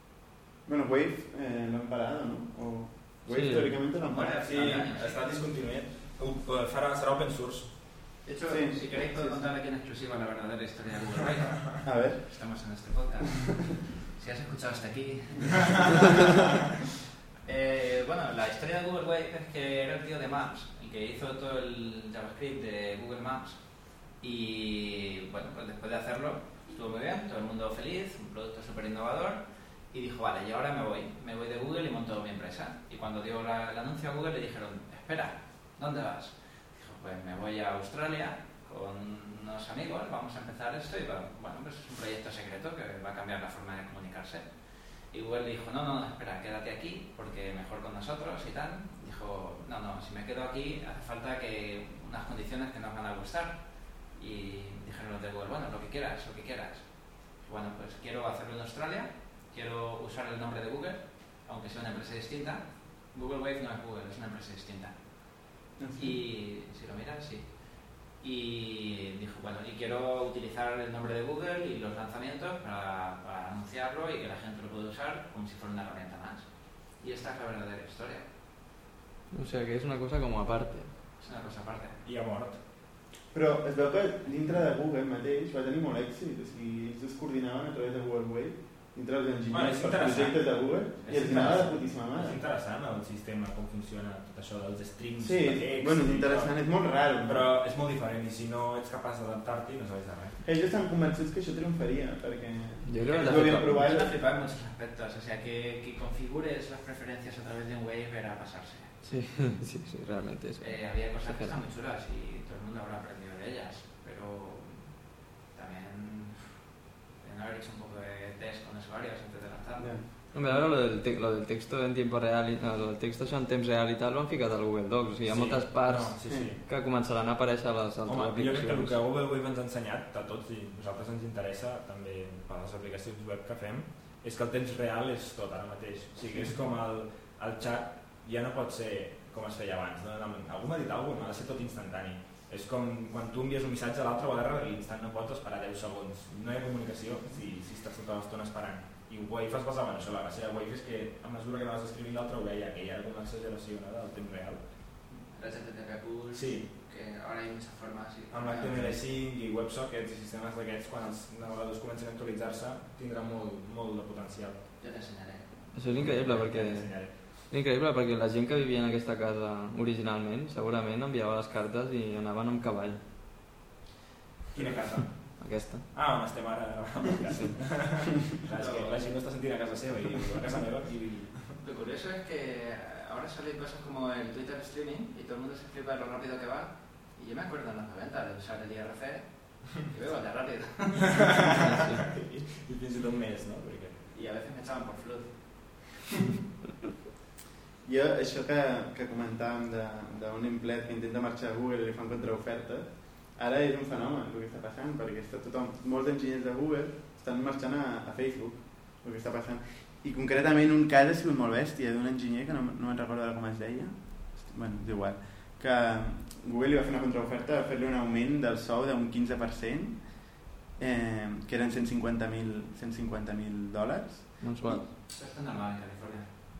Bueno, Wave eh, lo han parado, ¿no? O Wave Sí. teóricamente lo han Bueno, parado. Sí. Ho- ho farà, serà open source. De hecho, Sí. si queréis puedo contar aquí en exclusiva la verdadera historia de Google Wave. A ver. Estamos en este podcast. Si has escuchado hasta aquí. Eh, bueno, la historia de Google Wave es que era el tío de Maps, el que hizo todo el JavaScript de Google Maps. Y bueno, pues después de hacerlo, estuvo muy bien, todo el mundo feliz, un producto súper innovador. Y dijo, vale, y ahora me voy, me voy de Google y monto mi empresa. Y cuando dio la- el anuncio a Google le dijeron, espera, ¿dónde vas? Dijo, pues me voy a Australia con unos amigos, vamos a empezar esto y bueno, pues es un proyecto secreto que va a cambiar la forma de comunicarse. Y Google dijo, no, no, espera, quédate aquí porque mejor con nosotros y tal. Dijo, no, no, si me quedo aquí hace falta que unas condiciones que nos van a gustar. Y dijeron los de Google, bueno, lo que quieras, lo que quieras. Bueno, pues quiero hacerlo en Australia, quiero usar el nombre de Google, aunque sea una empresa distinta. Google Wave no es Google, es una empresa distinta. Y si lo miras, sí. Y dijo, bueno, y quiero utilizar el nombre de Google y los lanzamientos para, para anunciarlo y que la gente lo pueda usar como si fuera una herramienta más. Y esta es la verdadera historia. O sea que és una cosa com a parte. Es una cosa aparte. I ha mort. Però es veu que dintre de Google mateix va tenir molt èxit, o sigui, ells es coordinaven a través de Google Wave, dintre dels Bueno, enginyers és per interessant. projectes de Google, És i els anava de putíssima És mare. interessant el sistema, com funciona tot això dels strings Sí, de text. bueno, és interessant, és molt raro. Però és molt diferent i si no ets capaç d'adaptar-t'hi no serveix de res. Ells estan convençuts que això triomfaria, perquè... Jo crec que ho havien fet, provat. Van a flipar en muchos aspectos, o sea, que, que configures las preferencias a través de un Wave era pasarse. Sí, sí, sí, realmente es. Eh, había cosas que están muy chulas y todo el mundo habrá aprendido de ellas, pero también deben haber hecho un poco de test con usuarios antes de lanzarlo. Ja. Hombre, ahora lo del, lo del texto en tiempo real, i, no, lo del texto en temps real i tal, ho han ficat al Google Docs. O sigui, hi ha Sí. moltes parts No, sí, sí. que començaran a aparèixer a les altres Home, jo crec que el aplicacions. que Google Wave ens ha ensenyat a tots i a nosaltres ens interessa també per les aplicacions web que fem és que el temps real és tot ara mateix. O sigui, és com el, el xat ja no pot ser com es feia abans. No? Algú m'ha dit alguna cosa, ha de ser tot instantani. És com quan tu envies un missatge a l'altre o a l'altre l'instant no pots esperar 10 segons. No hi ha comunicació si, si estàs tota l'estona esperant. I Wave es basava en això, la gràcia de Wave és que a mesura que anaves escrivint l'altre ho veia, que hi era com una exageració no? del temps real. El HTTP Pulse, Sí, que ahora hay muchas formas. y- amb l'HTML5 i WebSockets i sistemes d'aquests, quan els navegadors comencin a actualitzar-se, tindrà molt, molt de potencial. Yo te enseñaré. Això és increïble perquè... T'ensenyaré. És increïble perquè la gent que vivia en aquesta casa originalment segurament enviava les cartes i anaven amb cavall. Quina casa? Aquesta. Ah, on estem ara podcast. Clar, és que la gent no està sentint a casa seva i a casa meva i... Lo curioso es que ahora salen cosas como el Twitter streaming y todo el mundo se flipa de lo rápido que va. Y yo me acuerdo en los 90 de usar el IRC y veo de rápido. I fins i tot més, no? Perquè... Y a veces me echaban por flood. Jo, això que, que comentàvem de- d'un empleat que intenta marxar a Google i li fan contraofertes, ara és un fenomen el que està passant, perquè està tothom, molts enginyers de Google estan marxant a, a Facebook, el que està passant. I concretament un cas ha sigut molt bèstia, d'un enginyer que no, no me'n recordo com es deia, bueno, és igual, que Google li va fer una contraoferta de fer-li un augment del sou d'un 15%, eh, que eren 150.000 150 dòlars, Mensual. Esto es normal en California.